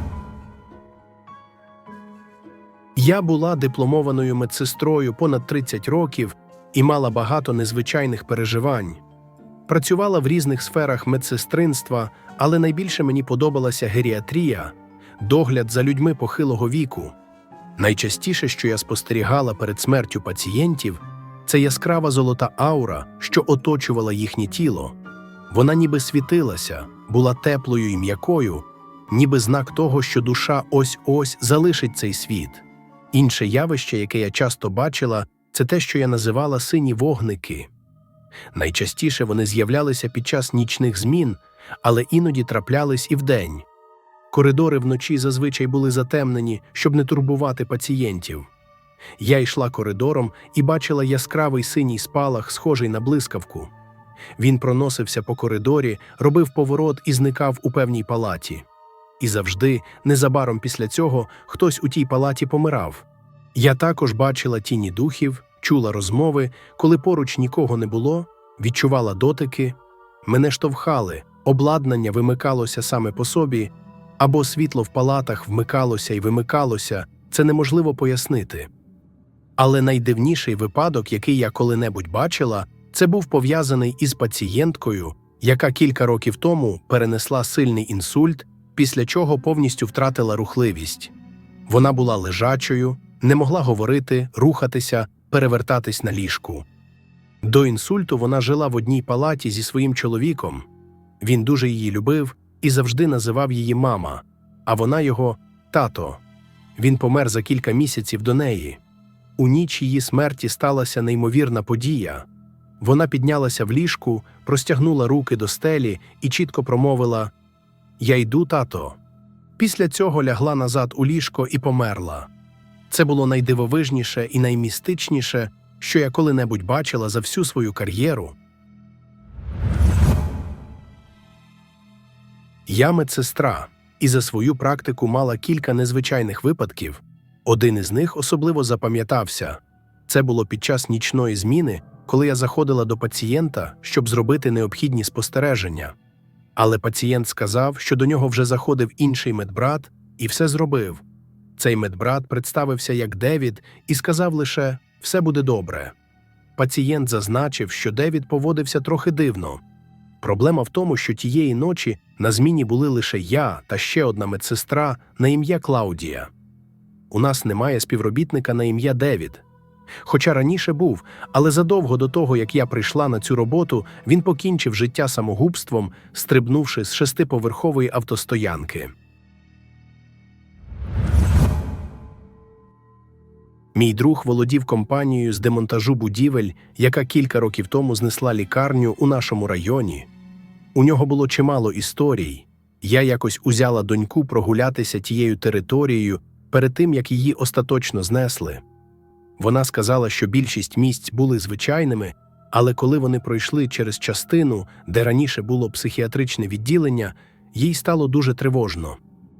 Я була дипломованою медсестрою понад 30 років і мала багато незвичайних переживань. Працювала в різних сферах медсестринства, але найбільше мені подобалася геріатрія, догляд за людьми похилого віку. Найчастіше, що я спостерігала перед смертю пацієнтів, це яскрава золота аура, що оточувала їхнє тіло. Вона ніби світилася, була теплою і м'якою, ніби знак того, що душа ось ось залишить цей світ. Інше явище, яке я часто бачила, це те, що я називала сині вогники. Найчастіше вони з'являлися під час нічних змін, але іноді траплялись і вдень. Коридори вночі зазвичай були затемнені, щоб не турбувати пацієнтів. Я йшла коридором і бачила яскравий синій спалах, схожий на блискавку. Він проносився по коридорі, робив поворот і зникав у певній палаті. І завжди, незабаром після цього, хтось у тій палаті помирав. Я також бачила тіні духів, чула розмови, коли поруч нікого не було, відчувала дотики, мене штовхали, обладнання вимикалося саме по собі, або світло в палатах вмикалося і вимикалося, це неможливо пояснити. Але найдивніший випадок, який я коли-небудь бачила, це був пов'язаний із пацієнткою, яка кілька років тому перенесла сильний інсульт, після чого повністю втратила рухливість. Вона була лежачою, не могла говорити, рухатися, перевертатись на ліжку. До інсульту вона жила в одній палаті зі своїм чоловіком. Він дуже її любив і завжди називав її мама, а вона його тато. Він помер за кілька місяців до неї. У ніч її смерті сталася неймовірна подія. Вона піднялася в ліжку, простягнула руки до стелі і чітко промовила: Я йду, тато. Після цього лягла назад у ліжко і померла. Це було найдивовижніше і наймістичніше, що я коли-небудь бачила за всю свою кар'єру. Я медсестра і за свою практику мала кілька незвичайних випадків. Один із них особливо запам'ятався. Це було під час нічної зміни, коли я заходила до пацієнта, щоб зробити необхідні спостереження. Але пацієнт сказав, що до нього вже заходив інший медбрат і все зробив. Цей медбрат представився як Девід і сказав лише все буде добре. Пацієнт зазначив, що Девід поводився трохи дивно. Проблема в тому, що тієї ночі на зміні були лише я та ще одна медсестра на ім'я Клаудія. У нас немає співробітника на ім'я Девід. Хоча раніше був, але задовго до того, як я прийшла на цю роботу, він покінчив життя самогубством, стрибнувши з шестиповерхової автостоянки. Мій друг володів компанією з демонтажу будівель, яка кілька років тому знесла лікарню у нашому районі. У нього було чимало історій. Я якось узяла доньку прогулятися тією територією перед тим, як її остаточно знесли. Вона сказала, що більшість місць були звичайними, але коли вони пройшли через частину, де раніше було психіатричне відділення, їй стало дуже тривожно.